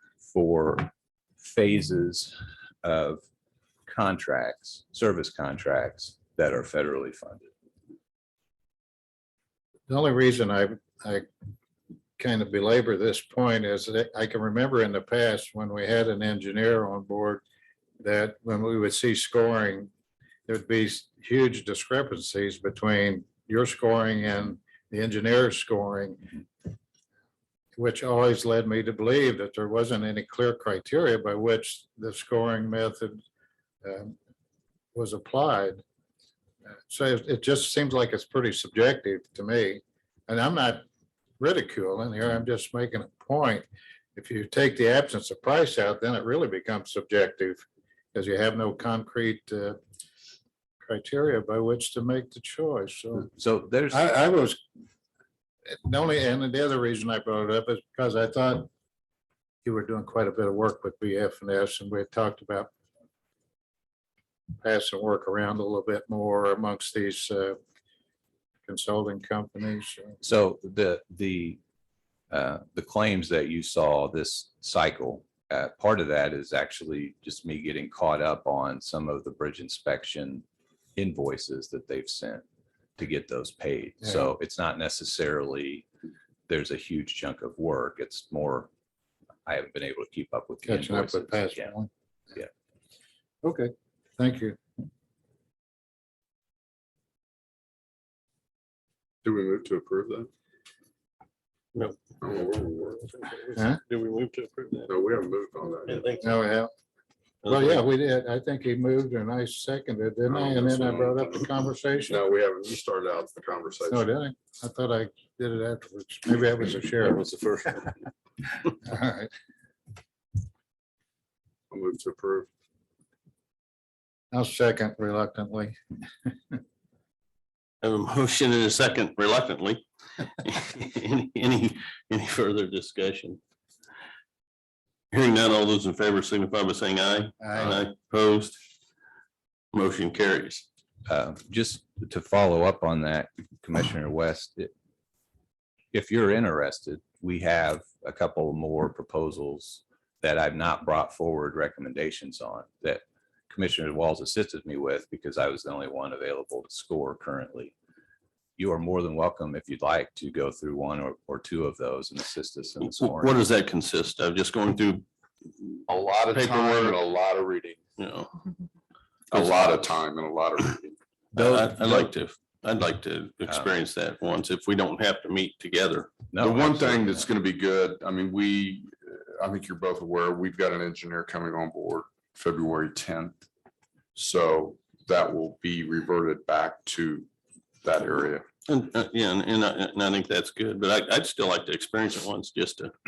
for phases of contracts, service contracts that are federally funded. The only reason I, I kind of belabor this point is that I can remember in the past when we had an engineer on board that when we would see scoring, there'd be s- huge discrepancies between your scoring and the engineer's scoring, which always led me to believe that there wasn't any clear criteria by which the scoring method um, was applied. So it it just seems like it's pretty subjective to me. And I'm not ridiculing here, I'm just making a point. If you take the absence of price out, then it really becomes subjective because you have no concrete uh, criteria by which to make the choice. So So there's. I, I was, the only, and the other reason I brought it up is because I thought you were doing quite a bit of work with BFNS and we had talked about passing work around a little bit more amongst these uh, consulting companies. uh, So the, the, uh, the claims that you saw this cycle, uh, part of that is actually just me getting caught up on some of the bridge inspection invoices that they've sent to get those paid. Yeah. So it's not necessarily, there's a huge chunk of work. It's more, I haven't been able to keep up with. the Catching up with invoices. past Yeah. one. Yeah. Okay, thank you. Do we move to approve that? No. Oh, well, we're- we're- Huh? Do we move to approve that? No, we haven't moved on that. I yet. don't think so. No, yeah, well, yeah, we did. I think he moved and I seconded, didn't I? And then I brought up the conversation. No, we haven't. You started out the No, conversation. Oh, did I? I thought I did it afterwards. Maybe I was a That sheriff. was the first. one. All right. I'll move to approve. I'll second reluctantly. I Have a motion and a second reluctantly. Any- Any, any further discussion? Hearing none, all those in favor signify by saying aye. Aye. Opposed? Motion carries. Uh, just to follow up on that, Commissioner West, it- if you're interested, we have a couple more proposals that I've not brought forward recommendations on that Commissioner Walls assisted me with because I was the only one available to score currently. You are more than welcome, if you'd like, to go through one or, or two of those and assist us in What scoring. does that consist of? Just going through, A lot of time and a lot of reading. you know, A lot of time and a lot of reading. I- I'd like to, I'd like to experience that once if we don't have to meet together. No, The one absolutely thing that's going to be good, I mean, we, uh, I think you're both aware, we've got an engineer coming on board February tenth. So that will be reverted back to that area. And, uh, yeah, and, and I, and I think that's good, but I, I'd still like to experience it once just to, not.